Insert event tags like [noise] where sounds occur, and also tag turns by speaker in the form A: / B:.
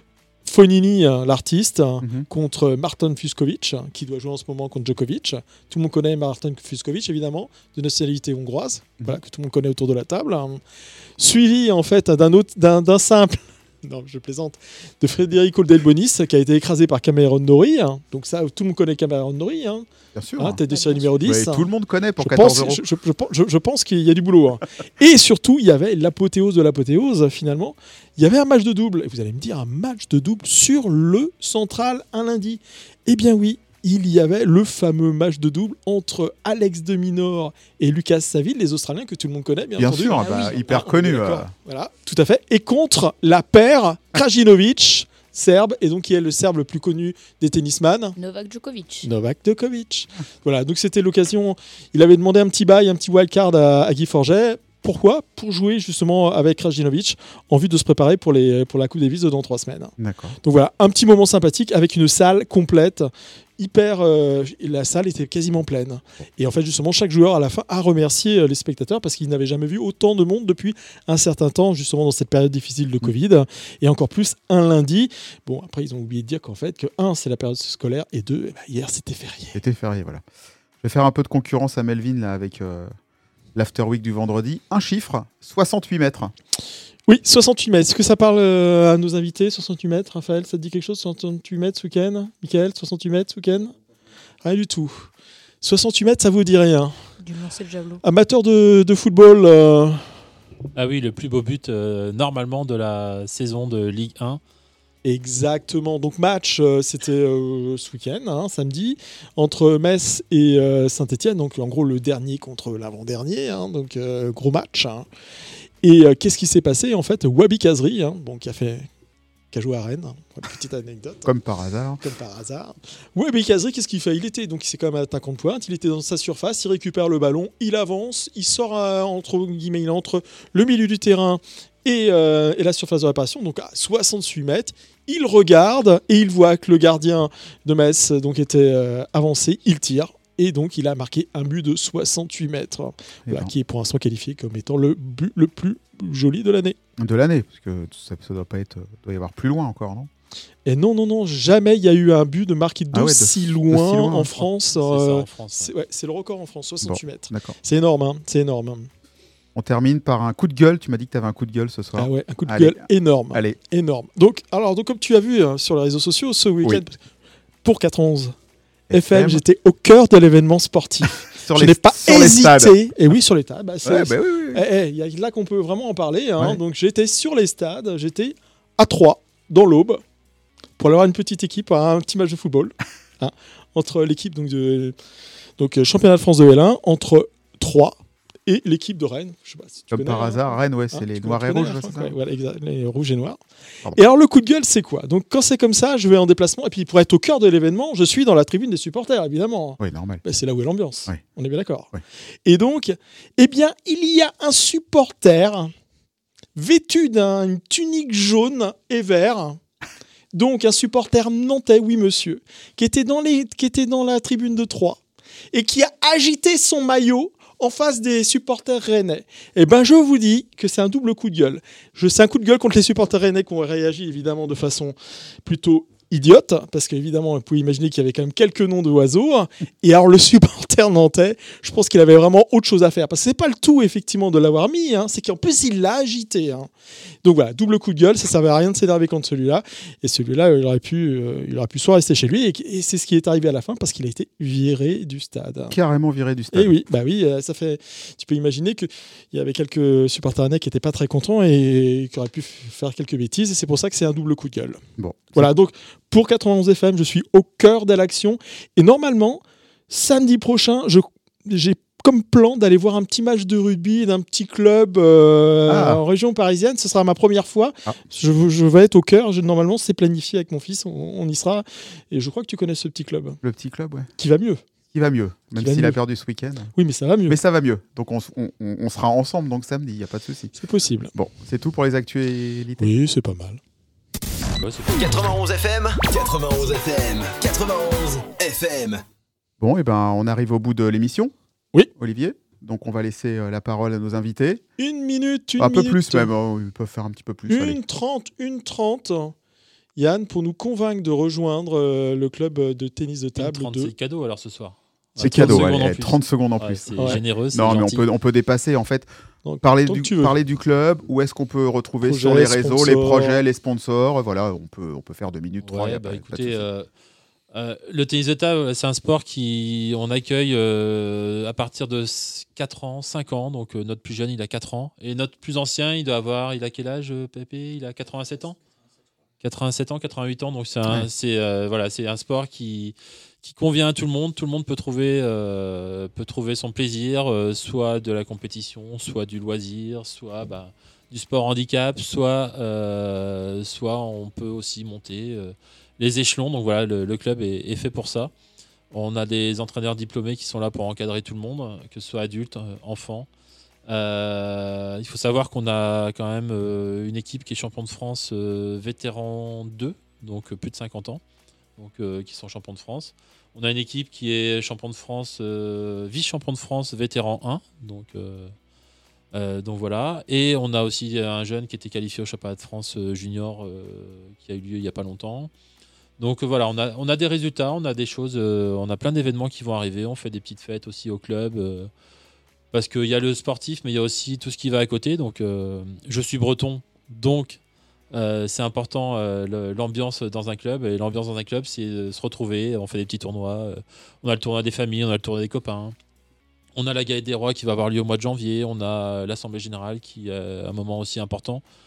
A: Fonini, hein, l'artiste, hein, contre Martin Fuskovic, hein, qui doit jouer en ce moment contre Djokovic. Tout le monde connaît Martin Fuskovic, évidemment, de nationalité hongroise, voilà, que tout le monde connaît autour de la table. Suivi, en fait, d'un simple. [laughs] Non, je plaisante. De Federico Delbonis, qui a été écrasé par Cameron Norrie. hein. Donc, ça, tout le monde connaît Cameron Norrie. Hein.
B: Bien sûr.
A: Hein, tête de série numéro 10.
B: Ouais, tout le monde connaît pour
A: Je
B: 14
A: pense-
B: euros.
A: Je, je- je pense- je- je pense qu'il y a du boulot. hein. Et surtout, il y avait l'apothéose de l'apothéose, finalement. Il y avait un match de double. Et vous allez me dire, un match de double sur le central un lundi. Eh bien oui, il y avait le fameux match de double entre Alex de Minor et Lucas Saville, les Australiens que tout le monde connaît, bien,
B: Bien
A: entendu.
B: sûr, bah, hyper connu,
A: d'accord.
B: euh.
A: Voilà, tout à fait. Et contre la paire Krajinovic, serbe, et donc qui est le serbe le plus connu des tennisman.
C: Novak Djokovic.
A: Novak Djokovic. Voilà, donc c'était l'occasion. Il avait demandé un petit bail, un petit wildcard à, à Guy Forget. Pourquoi? Pour jouer justement avec Krajinovic en vue de se préparer pour, les, pour la Coupe Davis de dans trois semaines.
B: D'accord.
A: Donc voilà, un petit moment sympathique avec une salle complète, hyper. euh, la salle était quasiment pleine. Et en fait, justement, chaque joueur à la fin a remercié euh, les spectateurs parce qu'ils n'avaient jamais vu autant de monde depuis un certain temps, justement dans cette période difficile de Covid. Et encore plus un lundi. Bon, après, ils ont oublié de dire qu'en fait, que un, c'est la période scolaire et deux, eh ben, hier, c'était férié.
B: C'était férié, voilà. Je vais faire un peu de concurrence à Melvin là, avec euh, l'After Week du vendredi. Un chiffre, 68 mètres.
A: Oui, 68 mètres. Est-ce que ça parle euh, à nos invités 68 mètres, Raphaël? Ça te dit quelque chose 68 mètres ce week-end Michael 68 mètres ce week-end Rien du tout. 68 mètres, ça vous dit rien
C: Du lancer de javelot.
A: Amateur de, de football, euh,
D: Ah oui, le plus beau but euh, normalement de la saison de Ligue 1.
A: Exactement. Donc match, euh, c'était euh, ce week-end, hein, samedi, entre Metz et Saint-Etienne. Donc en gros le dernier contre l'avant-dernier. hein, donc euh, gros match. hein. Et euh, qu'est-ce qui s'est passé En fait, Wabi Kazri, hein, bon, qui a fait qui a joué à Rennes, hein, petite anecdote.
B: Comme par hasard.
A: Comme par hasard. Wabi Kazri, qu'est-ce qu'il fait? Il était donc il s'est quand même attaquant de pointe. Il était dans sa surface, il récupère le ballon, il avance, il sort euh, entre guillemets, il entre le milieu du terrain et, euh, et la surface de réparation, donc à 68 mètres. Il regarde et il voit que le gardien de Metz donc était euh, avancé. Il tire et donc il a marqué un but de 68 mètres, voilà, qui est pour l'instant qualifié comme étant le but le plus joli de l'année.
B: De l'année, parce que ça, ça doit pas être. doit y avoir plus loin encore, non?
A: Et non, non, non, jamais il y a eu un but de marqué
B: Ah ouais, de-
A: loin,
B: loin,
A: en France.
D: C'est
A: euh, c'est ouais, le record en France, 68
B: Bon,
A: mètres.
B: d'accord.
A: C'est énorme, hein, c'est énorme.
B: On termine par un coup de gueule. Tu m'as dit que tu avais un coup de gueule ce soir.
A: Ah ouais, un coup de
B: Allez.
A: gueule énorme.
B: Allez.
A: Énorme. Donc, alors, donc, comme tu as vu hein, sur les réseaux sociaux ce week-end, pour 411 FM, j'étais au cœur de l'événement sportif. [laughs]
B: Sur
A: je n'ai pas
B: sur
A: hésité. Et oui, sur les stades. bah,
B: Ouais, bah oui, oui, oui.
A: Eh, eh, Il y a là qu'on peut vraiment en parler. hein.
B: Ouais.
A: Donc, j'étais sur les stades. J'étais à 3 dans l'aube pour aller voir une petite équipe, un petit match de football [laughs] hein, entre l'équipe donc de donc euh, championnat de France de L1 entre 3 et l'équipe de Rennes. Je sais pas si tu
B: Comme
A: connais,
B: par
A: hein.
B: hasard, Rennes, ouais, c'est
A: Hein,
B: les noirs et rouges,
A: hein, ouais, voilà, exact, les rouges et noirs.
B: Pardon.
A: Et alors le coup de gueule, c'est quoi? Donc quand c'est comme ça, je vais en déplacement et puis pour être au cœur de l'événement, je suis dans la tribune des supporters, évidemment.
B: Oui, normal.
A: Ben, c'est là où est l'ambiance. On est bien d'accord. Et donc, eh bien, il y a un supporter vêtu d'une tunique jaune et vert. Donc un supporter nantais, oui monsieur, qui était dans, les, qui était dans la tribune de Troyes et qui a agité son maillot en face des supporters rennais. Eh ben, je vous dis que c'est un double coup de gueule. C'est un coup de gueule contre les supporters rennais qui ont réagi évidemment de façon plutôt idiote, parce qu'évidemment, vous pouvez imaginer qu'il y avait quand même quelques noms d'oiseaux. Et alors, le [laughs] supporter nantais, je pense qu'il avait vraiment autre chose à faire. Parce que c'est pas le tout, effectivement, de l'avoir mis, hein, c'est qu'en plus, il l'a agité. hein. Donc voilà, double coup de gueule, ça servait à rien de s'énerver contre celui-là. Et celui-là, il aurait pu, euh, il aurait pu soit rester chez lui, et, et c'est ce qui est arrivé à la fin, parce qu'il a été viré du stade.
B: Carrément viré du stade.
A: Et oui, bah oui, euh, ça fait. Tu peux imaginer qu'il y avait quelques supporters rennais qui n'étaient pas très contents et qui auraient pu faire quelques bêtises. Et c'est pour ça que c'est un double coup de gueule.
B: Bon.
A: Voilà, donc pour 91 FM, je suis au cœur de l'action. Et normalement, samedi prochain, j'ai comme plan d'aller voir un petit match de rugby d'un petit club euh,
B: Ah.
A: en région parisienne. Ce sera ma première fois. Je, je vais être au cœur. Je- normalement, c'est planifié avec mon fils. On, on y sera. Et je crois que tu connais ce petit club
B: Le petit club, ouais.
A: qui va mieux.
B: Qui va mieux, même s'il a perdu ce week-end.
A: Oui, mais ça va mieux.
B: Mais ça va mieux. Donc on sera ensemble donc samedi, il n'y a pas de souci.
A: C'est possible.
B: Bon, c'est tout pour les actualités.
A: Oui, c'est pas mal.
E: 91 FM 91 FM 91 FM
B: Bon, et ben on arrive au bout de l'émission.
A: Oui.
B: Olivier. Donc on va laisser euh, la parole à nos invités.
A: Une minute, une
B: un peu
A: minute.
B: plus même, oh, ils peuvent faire un petit peu plus. allez.
A: Une trente, une trente. Yann, pour nous convaincre de rejoindre euh, le club de tennis de table
D: 30,
A: de...
D: c'est cadeau alors ce soir.
B: C'est
D: 30
B: cadeau,
D: secondes
B: allez,
D: en
B: allez,
D: plus.
B: 30 secondes en
D: Ouais,
B: plus.
D: c'est généreux, c'est
B: Non, mais on peut, on peut dépasser en fait.
A: Donc,
B: parler, du, parler club, où est-ce qu'on peut retrouver sur les réseaux, les
A: sponsors.
B: projets, les sponsors. Voilà, on peut, on peut faire deux minutes, trois.
D: Ouais, bah,
B: pas-
D: écoutez, euh, euh, le tennis de table, c'est un sport qui on accueille euh, à partir de 4 ans, 5 ans. Donc euh, notre plus jeune, il a 4 ans. Et notre plus ancien, il doit avoir, il a quel âge, Pépé? Il a 87 ans? 87 ans, 88 ans. Donc c'est un,
B: Ouais.
D: c'est, euh, voilà, c'est un sport qui, qui convient à tout le monde. Tout le monde peut trouver, euh, peut trouver son plaisir, euh, soit de la compétition, soit du loisir, soit bah, du sport handicap, soit, euh, soit on peut aussi monter les échelons. Donc voilà, le, club est, fait pour ça. On a des entraîneurs diplômés qui sont là pour encadrer tout le monde, que ce soit adultes, enfants. Euh, il faut savoir qu'on a quand même une équipe qui est champion de France vétéran 2, donc plus de 50 ans, donc, euh, qui sont champions de France. On a une équipe qui est champion de France, euh, vice-champion de France vétéran 1, donc, euh, donc voilà. Et on a aussi un jeune qui était qualifié au championnat de France junior qui a eu lieu il n'y a pas longtemps. Donc voilà, on a, on a des résultats, on a des choses, on a plein d'événements qui vont arriver. On fait des petites fêtes aussi au club. parce qu'il y a le sportif, mais il y a aussi tout ce qui va à côté. Donc, je suis breton, donc euh, c'est important euh, l'ambiance dans un club. Et l'ambiance dans un club, c'est euh, se retrouver. On fait des petits tournois. euh, on a le tournoi des familles, on a le tournoi des copains. On a la Gaëlle des Rois qui va avoir lieu au mois de janvier. On a l'Assemblée Générale qui est un moment aussi important